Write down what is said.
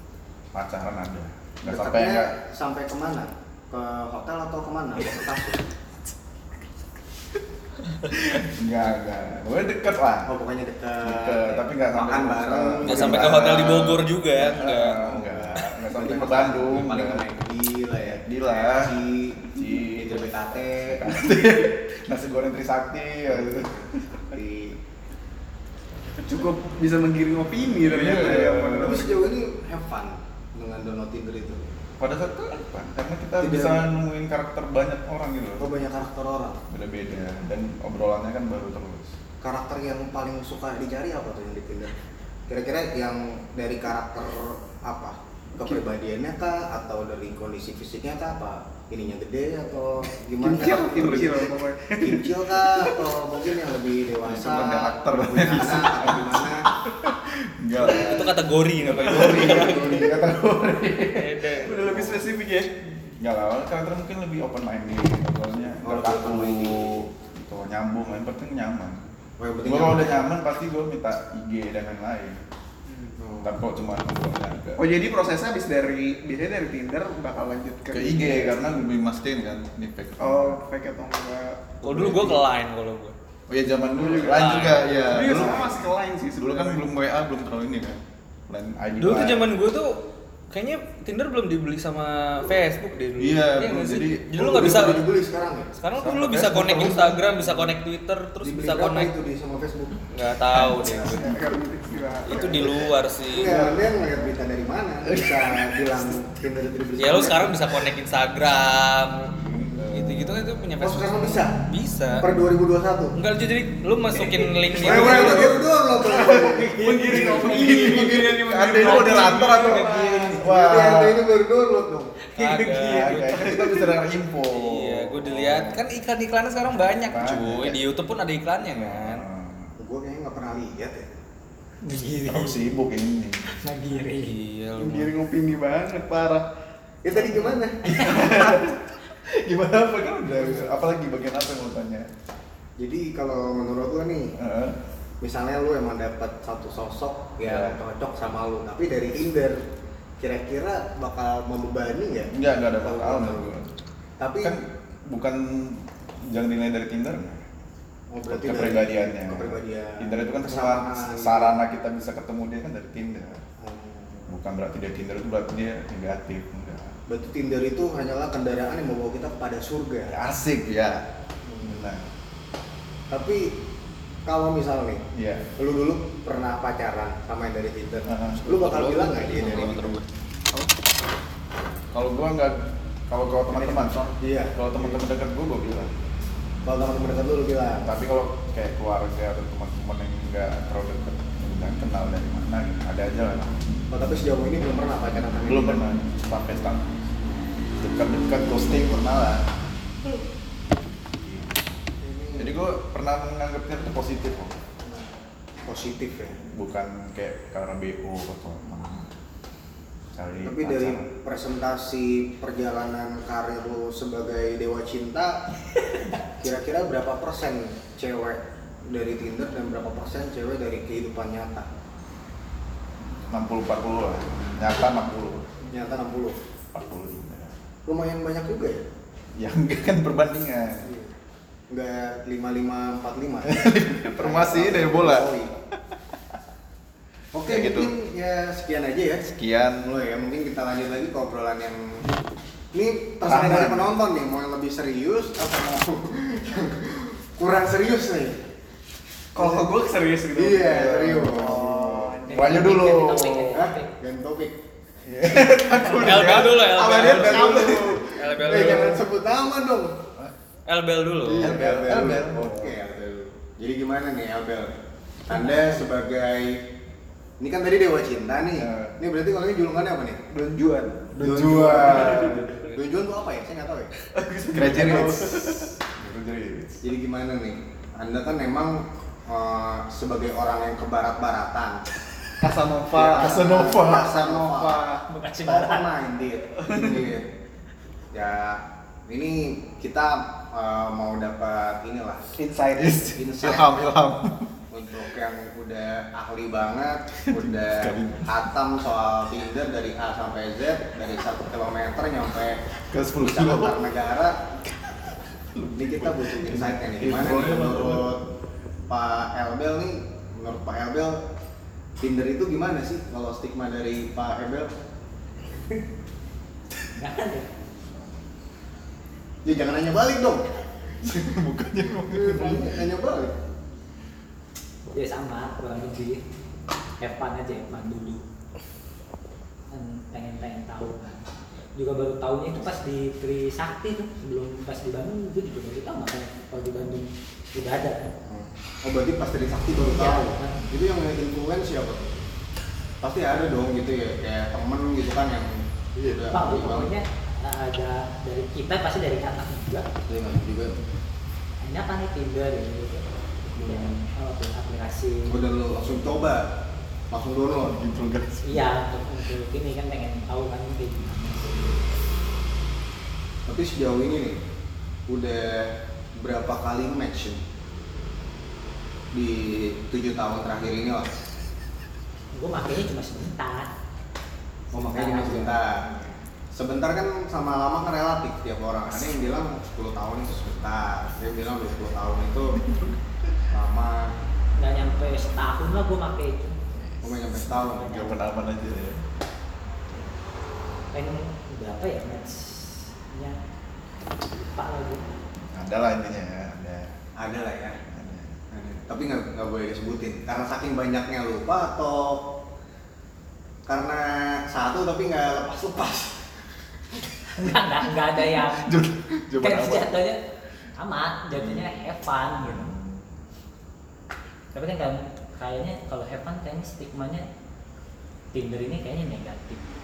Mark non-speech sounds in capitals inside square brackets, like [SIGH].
pacaran ada nggak sampai Dekatnya nggak sampai kemana? Ke hotel atau kemana? Ke kasur. nggak nggak pokoknya deket lah Oh bukannya dekat. deket tapi nggak sampai makan bareng. Nggak sampai ke hotel di Bogor juga, ya, Nggak, nggak. nggak nggak Tapi sampai ke makan. Bandung Paling ke nggak. [LAUGHS] McD lah ya. McD lah. Ci, Ci. Injil BKT. nasi goreng Trisakti ya gitu. Di- cukup bisa menggiring opini ternyata Iya. ya Tapi teman-teman. sejauh ini have fun dengan download Tinder itu. pada saat itu apa karena kita Tidak. bisa nemuin karakter banyak orang gitu Oh banyak karakter orang. beda-beda dan obrolannya kan baru terus Karakter yang paling suka dicari apa tuh yang di Tinder? Kira-kira yang dari karakter apa? kepribadiannya kah atau dari kondisi fisiknya kah apa ininya gede atau gimana Kincil, kincil pokoknya. kincil kah atau mungkin yang lebih dewasa Itu ada aktor. lebih anak atau gimana Enggak. Itu kategori nggak pakai gori. Kata gue. Udah lebih spesifik ya. Enggak lah, awalnya karakter mungkin lebih gitu, open minded, awalnya Oh, nggak lebih open kaku, minded. gitu, nyambung, yang penting nyaman. Oh, yang penting Gue kalau nyaman. udah nyaman pasti gue minta IG dan lain-lain. Tapi kok cuma ngobrolnya agak Oh jadi prosesnya habis dari biasanya dari Tinder bakal lanjut ke, ya? ke IG karena gue belum mastiin kan di fake. iya. Oh, fake atau enggak? Kalau Oh, dulu gue ke line kalau gue. Oh iya zaman dulu juga. Lain Lain juga ya. Iya, Dulu, sama masih ke lain sih dulu kan sebenarnya. belum WA belum terlalu ini kan. Lain ID. Dulu tuh Line. zaman gue tuh kayaknya Tinder belum dibeli sama Facebook deh dulu. Iya, nggak sih? jadi- jadi lu nggak bisa. Udah dibeli sekarang ya Sekarang tuh Sama lu bisa Facebook connect terus. Instagram, bisa connect Twitter, terus Dibeli bisa berapa connect. Iya. itu di sama Facebook Nggak tahu deh. gua. Enggak penting Ya, sih lah. Itu di luar sih. Enggak, dia ngeliat berita dari mana bisa bilang Tinder itu dibeli Ya lu sama sekarang Facebook. bisa connect Instagram. Gitu-gitu kan itu punya Oh, sekarang bisa? Bisa. per 2021 Enggak jadi lu masukin link Wah, wah, lu gitu. gitu doang lo Menggiring, menggiring, menggiring, Ada ini moderator atau apa? Wah, Wah. itu baru download dong. Iya, Kagak. kan kita bisa dapat info. Iya, gue dilihat kan iklan-iklannya sekarang banyak, Banyak, cuy. ya. Di YouTube pun ada iklannya kan. Hmm. Gue kayaknya nggak pernah lihat ya. Begiri. Terlalu sibuk ini. Begiri. Iya, lu. Menggiring opini banget parah. Ya tadi gimana? [LAUGHS] Gimana apa kan udah apalagi bagian apa yang mau tanya? Jadi kalau menurut lo nih, Heeh. misalnya lu emang dapat satu sosok yang Iya. cocok sama lu, tapi dari Tinder, kira-kira bakal membebani nggak? Enggak, enggak ada bakal menurut gue. Tapi Kan bukan jangan dinilai dari Tinder. oh, berarti dari Kepribadiannya. Kepribadian. Tinder itu kan Kesamaan. sarana, sarana kita bisa ketemu dia kan dari Tinder. Hmm. Bukan berarti dia Tinder itu berarti dia negatif, enggak. Berarti Tinder itu hanyalah kendaraan yang membawa kita kepada surga. Ya, Asik ya. Hmm. Benar. Tapi kalau misalnya nih, Iya. lu dulu pernah pacaran sama yang dari Tinder, Heeh. lu bakal bilang nggak dia dari Kilometer gua. Kalau gua enggak kalau kalau teman-teman, Son. Iya. Kalau teman-teman dekat gua gua bilang. Kalau teman-teman dekat lu, lu bilang. tapi kalau kayak keluarga atau teman-teman yang nggak terlalu dekat dan kenal dari mana gitu ada aja lah Oh, tapi sejauh ini belum pernah pacaran sama belum Tinder. pernah sampai stang dekat-dekat ghosting pernah lah Ini jadi gue pernah menganggapnya itu positif kok positif ya. bukan kayak karena bo atau apa cari Tapi dari pacar. presentasi perjalanan karir lu sebagai dewa [LAUGHS] cinta, kira-kira berapa persen cewek dari Tinder dan berapa persen cewek dari kehidupan nyata? 60 40 lah nyata 60 Nyata 60. 40 juga Lumayan banyak juga ya? ya enggak kan perbandingan Enggak 5545. [LAUGHS] Formasi dari bola. Oke, Ya gitu. mungkin ya sekian aja ya. sekian Lo ya, mungkin kita lanjut lagi ke obrolan yang ini terserah Tangan. dari penonton nih, mau yang lebih serius atau mau [LAUGHS] yang kurang serius nih. Kalau gue serius Oh, gitu. Iya, serius. Wahyu dulu. Ganti topik, ganti Hah? Ganti topik. topik. LBL dulu, Apa LBL dia dulu. tahu? LBL Eh, dulu. jangan sebut nama dong. LBL dulu. Iya, Elbel, Elbel. Oke, Elbel. Jadi gimana nih Elbel? Anda sebagai ini kan tadi Dewa Cinta nih. Ya. Ini berarti kalau ini julungannya apa nih? Donjuan. Donjuan. Donjuan tuh apa ya? Saya nggak tahu ya. graduate graduate [LAUGHS] Jadi gimana nih? Anda kan memang eh, sebagai orang yang kebarat-baratan. Ya, Casanova. Iya, Casanova. Casanova. Bekasi Barat. Open-minded. Iya. ya, ini kita eh, mau dapat inilah Inside. Insight. ilham ilham untuk yang udah ahli banget, [LAUGHS] udah Sekali. hatam soal Tinder dari A sampai Z, dari 1 km nyampe ke 10 bisa kilo [LAUGHS] antar negara. Ini kita butuh insight-nya nih. Gimana nih menurut Pak Elbel nih? Menurut Pak Elbel, Tinder itu gimana sih kalau stigma dari Pak Elbel? Jangan deh. Ya jangan nanya balik [LAUGHS] dong. bukannya Nanya nanya balik. Ya sama, kurang lebih. Have fun aja, have fun dulu. Kan Pengen-pengen tahu kan. Juga baru tahunya itu pas di Trisakti tuh, sebelum pas di Bandung gue juga baru tahu makanya kalau di Bandung udah ada kan. Oh berarti pas dari Sakti baru Iya. tahu. Itu yang influence siapa? pasti ada dong gitu ya kayak temen gitu kan yang udah Bang, ini banget. pokoknya eh, ada dari kita pasti dari kata juga. Iya, nggak juga Ini apa nih Tinder gitu. Ya, oh, aplikasi. udah lu langsung coba langsung download gitu guys Iya, untuk, untuk ini kan pengen tahu kan kayak gimana sih. tapi sejauh ini nih udah berapa kali match nih? di tujuh tahun terakhir ini lah Gue makainya cuma sebentar. mau Oh, makanya cuma sebentar sebentar kan sama lama kan relatif tiap orang ada yang bilang 10 tahun itu sebentar ada yang bilang 20 tahun itu lama Gak nyampe setahun lah gue pakai itu. mau main sampai setahun jawaban aman aja ya Pengen berapa ya matchnya? Lupa lah gue. ada lah intinya ya ada ada lah ya ada ada. tapi nggak nggak boleh disebutin karena saking banyaknya lupa atau karena satu tapi nggak lepas lepas Enggak, enggak, enggak ada yang Jod- jawaban kayak aman jatuhnya sama, jatuhnya have fun gitu. Tapi kan kan- kayaknya kalau have fun kayaknya stigmanya Tinder ini kayaknya negatif